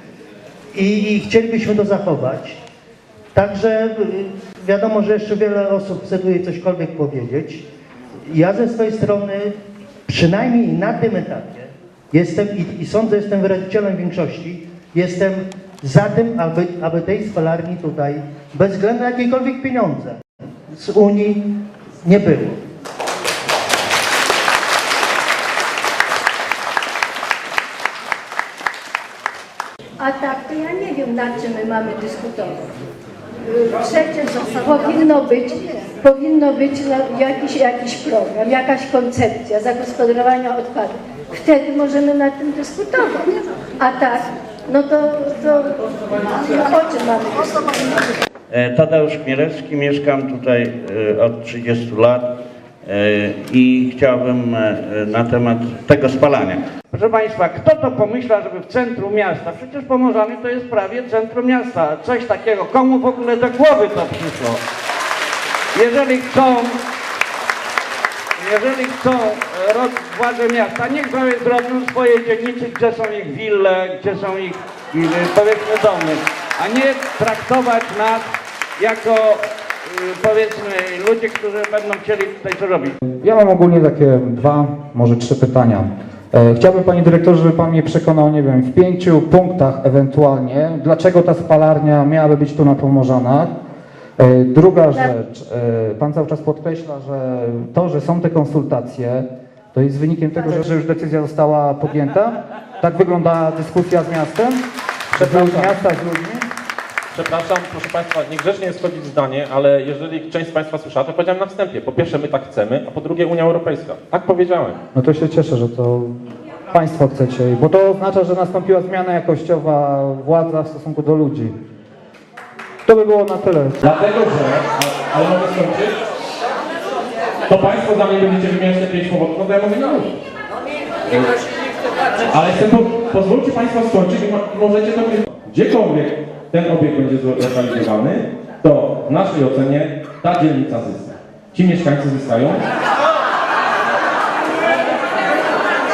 i, i chcielibyśmy to zachować. Także y, wiadomo, że jeszcze wiele osób chce tutaj cośkolwiek powiedzieć. Ja ze swojej strony, przynajmniej na tym etapie, jestem i, i sądzę, jestem wyrazicielem większości, jestem za tym, aby, aby tej spalarni tutaj, bez względu na jakiekolwiek pieniądze z Unii, nie było. A tak, to ja nie wiem, nad czym my mamy dyskutować. Przecież powinno być, powinno być na- jakiś, jakiś program, jakaś koncepcja zagospodarowania odpadów. Wtedy możemy nad tym dyskutować. A tak, no to, to o czym mamy dyskutować? E, Tadeusz Chmielewski, mieszkam tutaj e, od 30 lat e, i chciałbym na temat tego spalania. Proszę Państwa, kto to pomyśla, żeby w centrum miasta, przecież Pomorzany to jest prawie centrum miasta, coś takiego, komu w ogóle do głowy to przyszło? Jeżeli chcą, jeżeli chcą e, władze miasta, niech zrobią swoje dzielnice, gdzie są ich wille, gdzie są ich, i, y, powiedzmy, domy, a nie traktować nas jako, y, powiedzmy, ludzie, którzy będą chcieli tutaj co robić. Ja mam ogólnie takie dwa, może trzy pytania. E, Chciałbym Panie Dyrektorze, żeby Pan mnie przekonał, nie wiem, w pięciu punktach ewentualnie, dlaczego ta spalarnia miałaby być tu na Pomorzanach. E, Druga rzecz, e, Pan cały czas podkreśla, że to, że są te konsultacje, to jest wynikiem tego, że, już decyzja została podjęta. Tak wygląda dyskusja z miastem, z miasta z ludźmi. Przepraszam, proszę Państwa, niegrzecznie jest wchodzić w zdanie, ale jeżeli część z Państwa słyszała, to powiedziałem na wstępie. Po pierwsze, my tak chcemy, a po drugie, Unia Europejska. Tak powiedziałem. No to się cieszę, że to Państwo chcecie, bo to oznacza, że nastąpiła zmiana jakościowa władza w stosunku do ludzi. To by było na tyle. Dlatego, że... Ale, mogę skończyć? To Państwo za mnie będziecie wymieniać te pięć powodów, no to ja mogę nie mówić. Ale chcę, po, pozwólcie Państwo skończyć i mo- możecie to powiedzieć. Gdziekolwiek ten obiekt będzie zlokalizowany, to w naszej ocenie ta dzielnica zyska. Ci mieszkańcy zyskają,